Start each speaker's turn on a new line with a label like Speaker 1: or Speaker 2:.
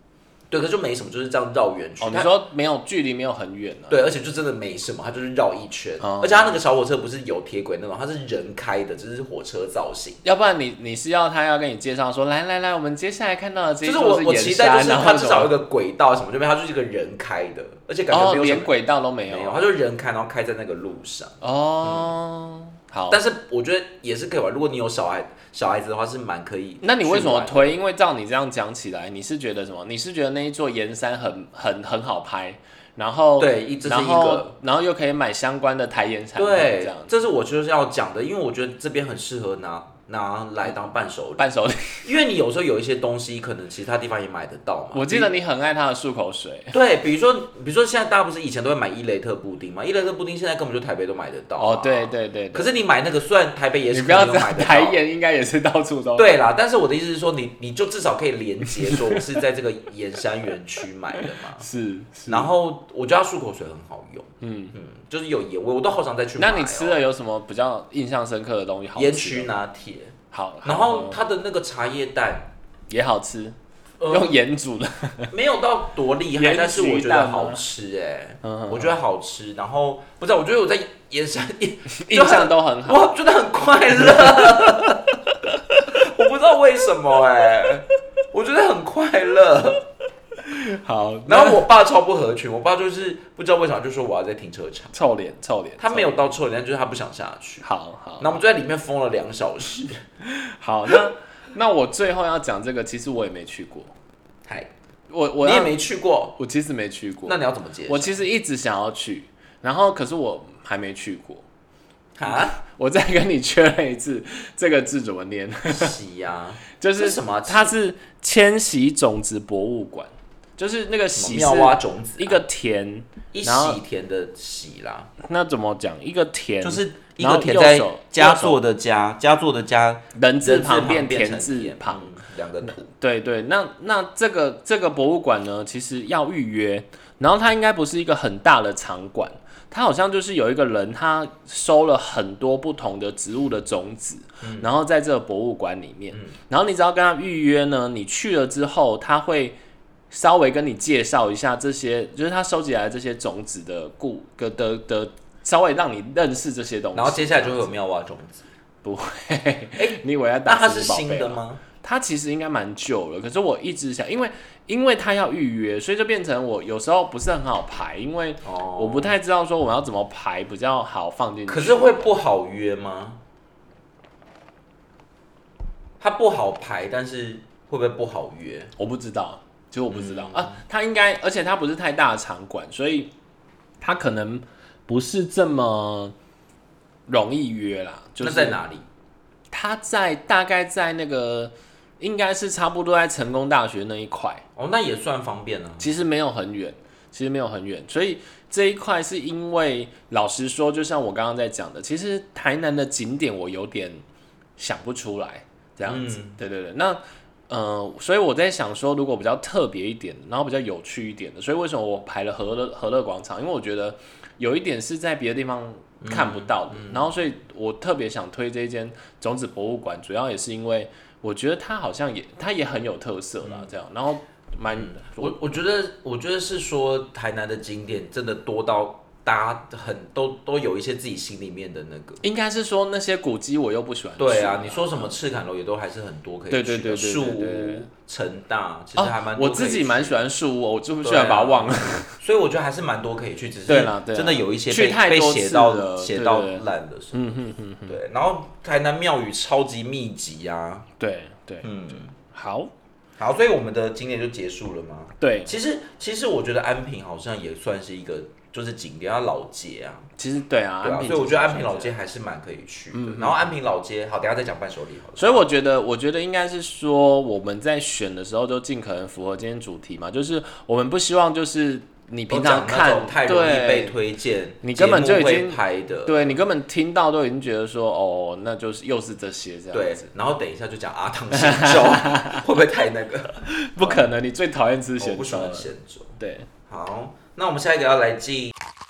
Speaker 1: 对，可是就没什么，就是这样绕园区。
Speaker 2: 哦，你
Speaker 1: 它
Speaker 2: 说没有距离，没有很远啊。
Speaker 1: 对，而且就真的没什么，它就是绕一圈，
Speaker 2: 哦
Speaker 1: 而且它那个小火车不是有铁轨那种，它是人开的，只是火车造型。
Speaker 2: 要不然你你是要他要跟你介绍说，来来来，我们接下来看到的这
Speaker 1: 就
Speaker 2: 一
Speaker 1: 是
Speaker 2: 座
Speaker 1: 我我
Speaker 2: 岩
Speaker 1: 期待就
Speaker 2: 山，
Speaker 1: 是
Speaker 2: 然
Speaker 1: 它
Speaker 2: 后
Speaker 1: 至
Speaker 2: 什
Speaker 1: 少有
Speaker 2: 么？
Speaker 1: 个轨道什么，就没有，它就是一个人开的，而且感觉
Speaker 2: 哦
Speaker 1: 没，有什
Speaker 2: 连
Speaker 1: 么、
Speaker 2: 轨道都没
Speaker 1: 没有，
Speaker 2: 有。
Speaker 1: 它就是人开，然后开在那个路上。
Speaker 2: 哦，好。
Speaker 1: 但是我觉得也是可以玩，如果你有小孩小孩子的话，是蛮可以去玩的。
Speaker 2: 那你为什么推？因为照你这样讲起来，你是觉得什么？你是觉得那一座岩山很很很好拍，然后
Speaker 1: 对一这是
Speaker 2: 然
Speaker 1: 一
Speaker 2: 后
Speaker 1: 个
Speaker 2: 然后又可以买相关的台盐产品，这
Speaker 1: 对
Speaker 2: 样，
Speaker 1: 这是我就是要讲的，因为我觉得这边很适合拿拿来当伴手礼，
Speaker 2: 伴手礼。
Speaker 1: 因为你有时候有一些东西，可能其他地方也买得到嘛。
Speaker 2: 我记得你很爱它的漱口水
Speaker 1: 对，比如说，比如说现在大家不是以前都会买伊雷特布丁嘛？伊雷特布丁现在根本就台北都买得到、啊
Speaker 2: 哦，对。对对
Speaker 1: 可
Speaker 2: 对，
Speaker 1: 是你买那个，虽然台北也
Speaker 2: 你
Speaker 1: 是
Speaker 2: 不要
Speaker 1: 可
Speaker 2: 这
Speaker 1: 能有买
Speaker 2: 样，
Speaker 1: 得
Speaker 2: 台
Speaker 1: 到。
Speaker 2: 盐应该也是到处都。。
Speaker 1: 对啦，但是我的意思是说，你你就至少可以连接说我是在这个盐山园区买的嘛
Speaker 2: 是 是。
Speaker 1: 然后我觉得它漱口水很好用，嗯嗯，就是有盐味，我都好想再去买、哦
Speaker 2: 那你吃？了有什么比较印象深刻的东西？好吃
Speaker 1: 盐
Speaker 2: 的
Speaker 1: 曲拿铁，
Speaker 2: 好，哦
Speaker 1: 然
Speaker 2: 好
Speaker 1: 后
Speaker 2: 喝
Speaker 1: 它的那个茶叶蛋，
Speaker 2: 也好吃，
Speaker 1: 呃，
Speaker 2: 用盐煮的。
Speaker 1: 没有到多厉
Speaker 2: 盐
Speaker 1: 害，
Speaker 2: 焗
Speaker 1: 但是我觉
Speaker 2: 蛋
Speaker 1: 得
Speaker 2: 吗
Speaker 1: 好吃哎、
Speaker 2: 嗯
Speaker 1: 我觉得好吃。然后不啊知道，我觉得我在盐山
Speaker 2: 印
Speaker 1: 就很
Speaker 2: 象 都很好。
Speaker 1: 我觉得很快乐， 我不知道为什么哎、我觉得很快乐。
Speaker 2: 好，
Speaker 1: 然后我爸超不合群，我爸就是不知道为啥就说我要在停车场，
Speaker 2: 那臭脸臭脸，
Speaker 1: 他没
Speaker 2: 有。
Speaker 1: 有到臭脸，但就是他不想下去。
Speaker 2: 好好
Speaker 1: 然。后我们就在里面疯了两小时。
Speaker 2: 好，那那我最后要讲这个，其实我也没去过，
Speaker 1: 嗨，
Speaker 2: 我我
Speaker 1: 你也
Speaker 2: 要
Speaker 1: 没去过，
Speaker 2: 我其实没去过
Speaker 1: 那，你要怎么解释？
Speaker 2: 我其实一直想要去，然后可是我还没去过，
Speaker 1: 啊，
Speaker 2: 我再跟你确认一次，这个字怎么念？
Speaker 1: 洗呀，
Speaker 2: 就
Speaker 1: 这
Speaker 2: 是
Speaker 1: 是什么啊
Speaker 2: 它是千禧种子博物馆，就是那个
Speaker 1: 什
Speaker 2: 禧
Speaker 1: 么
Speaker 2: 是
Speaker 1: 妙蛙种子啊，
Speaker 2: 一个田，
Speaker 1: 一
Speaker 2: 然后
Speaker 1: 喜田的喜啦，
Speaker 2: 那怎么讲？一个田
Speaker 1: 就是一
Speaker 2: 然
Speaker 1: 个
Speaker 2: 后
Speaker 1: 田
Speaker 2: 右
Speaker 1: 在
Speaker 2: 手
Speaker 1: 佳
Speaker 2: 右手
Speaker 1: 作的佳，佳作的佳，
Speaker 2: 人字
Speaker 1: 人字
Speaker 2: 旁
Speaker 1: 旁
Speaker 2: 变
Speaker 1: 变
Speaker 2: 田
Speaker 1: 成
Speaker 2: 字旁，
Speaker 1: 嗯两个土。
Speaker 2: 对对，那那这个这个博物馆呢，其实要预约，然后它应该不是一个很大的场馆，它好像就是有一个人，他收了很多不同的植物的种子，
Speaker 1: 嗯
Speaker 2: 然后在这个博物馆里面，然后你只要跟他预约呢，你去了之后，他会稍微跟你介绍一下这些，就是他收集来的这些种子的故的的的，稍微让你认识这些东西，
Speaker 1: 然后接下来就会有妙蛙种子。
Speaker 2: 不会， 你以为要
Speaker 1: 那
Speaker 2: 打
Speaker 1: 它
Speaker 2: 神
Speaker 1: 是
Speaker 2: 奇宝贝
Speaker 1: 新的
Speaker 2: 吗？
Speaker 1: 吗？
Speaker 2: 它其实应该蛮久了，可是我一直想，因为因为它要预约，所以就变成我有时候不是很好排，因为
Speaker 1: 哦
Speaker 2: 我不太知道说我要怎么排比较好放进去。
Speaker 1: 可是会不好约吗？它不好排，但是会不会不好约？
Speaker 2: 我不知道，
Speaker 1: 嗯
Speaker 2: 其实我不知道、啊，它应该，而且它不是太大的场馆，所以它可能不是这么容易约啦。就是
Speaker 1: 那在？哪里？
Speaker 2: 它在大概在那个应该是差不多在成功大学那一块。
Speaker 1: 哦，那也算方便啊。
Speaker 2: 其实没有很远，其实没有很远，所以这一块是因为老实说，就像我刚刚在讲的，其实台南的景点我有点想不出来这样子。对对对，那呃，所以我在想说，如果比较特别一点，然后比较有趣一点的，所以为什么我排了和乐和乐广场？因为我觉得有一点是在别的地方看不到的，然后所以我特别想推这一间种子博物馆，主要也是因为我觉得它好像也它也很有特色啦，这样，然后蛮、
Speaker 1: 我我觉得，我觉得是说台南的景点真的多到大家很都都有一些自己心里面的那个。
Speaker 2: 应该是说那些古迹我又不喜欢去。
Speaker 1: 对啊，你说什么赤坎楼也都还是很多可以去
Speaker 2: 对
Speaker 1: 的，
Speaker 2: 对对对对
Speaker 1: 树
Speaker 2: 对对
Speaker 1: 屋、成大，其实
Speaker 2: 哦
Speaker 1: 还蛮、多可
Speaker 2: 我
Speaker 1: 以
Speaker 2: 自己
Speaker 1: 去
Speaker 2: 蛮喜欢树屋，我就不喜
Speaker 1: 对啊
Speaker 2: 欢把它忘了。
Speaker 1: 所以我觉得还是蛮多可以去，只是
Speaker 2: 对啦对啦
Speaker 1: 真的有一些
Speaker 2: 去
Speaker 1: 被
Speaker 2: 太
Speaker 1: 被
Speaker 2: 多
Speaker 1: 写
Speaker 2: 次
Speaker 1: 到
Speaker 2: 了
Speaker 1: 写
Speaker 2: 对
Speaker 1: 到
Speaker 2: 对对
Speaker 1: 烂的时候，嗯嗯嗯，对。然后台南庙宇超级密集啊，
Speaker 2: 对对，
Speaker 1: 嗯，
Speaker 2: 好，
Speaker 1: 好，所以我们的景点就结束了吗？
Speaker 2: 对，
Speaker 1: 其实其实我觉得安平好像也算是一个就是景点，它老街啊，
Speaker 2: 其实对啊，
Speaker 1: 对啊，
Speaker 2: 安平
Speaker 1: 所以我
Speaker 2: 其
Speaker 1: 觉
Speaker 2: 实
Speaker 1: 得安
Speaker 2: 是
Speaker 1: 平
Speaker 2: 这
Speaker 1: 老
Speaker 2: 样
Speaker 1: 街还是蛮可以去的。然后安平老街，好，等一下再讲伴手礼好了。
Speaker 2: 所以我觉得，我觉得应该是说，我们在选的时候就尽可能符合今天主题嘛，就是我们不希望就是你平常
Speaker 1: 都讲那
Speaker 2: 看
Speaker 1: 种太容易被
Speaker 2: 对。
Speaker 1: 推荐，
Speaker 2: 你根本就已经
Speaker 1: 节目会拍的，
Speaker 2: 对你根本听到都已经觉得说哦，那就是又是这些这
Speaker 1: 对
Speaker 2: 样子，。
Speaker 1: 然后等一下就讲阿汤鲜 粥，会不会太那个？哦
Speaker 2: 不可能，你最讨厌吃
Speaker 1: 我
Speaker 2: 咸
Speaker 1: 不喜
Speaker 2: 粥
Speaker 1: 欢
Speaker 2: 了。
Speaker 1: 鲜粥。
Speaker 2: 对，
Speaker 1: 好，那我们下一个要来进。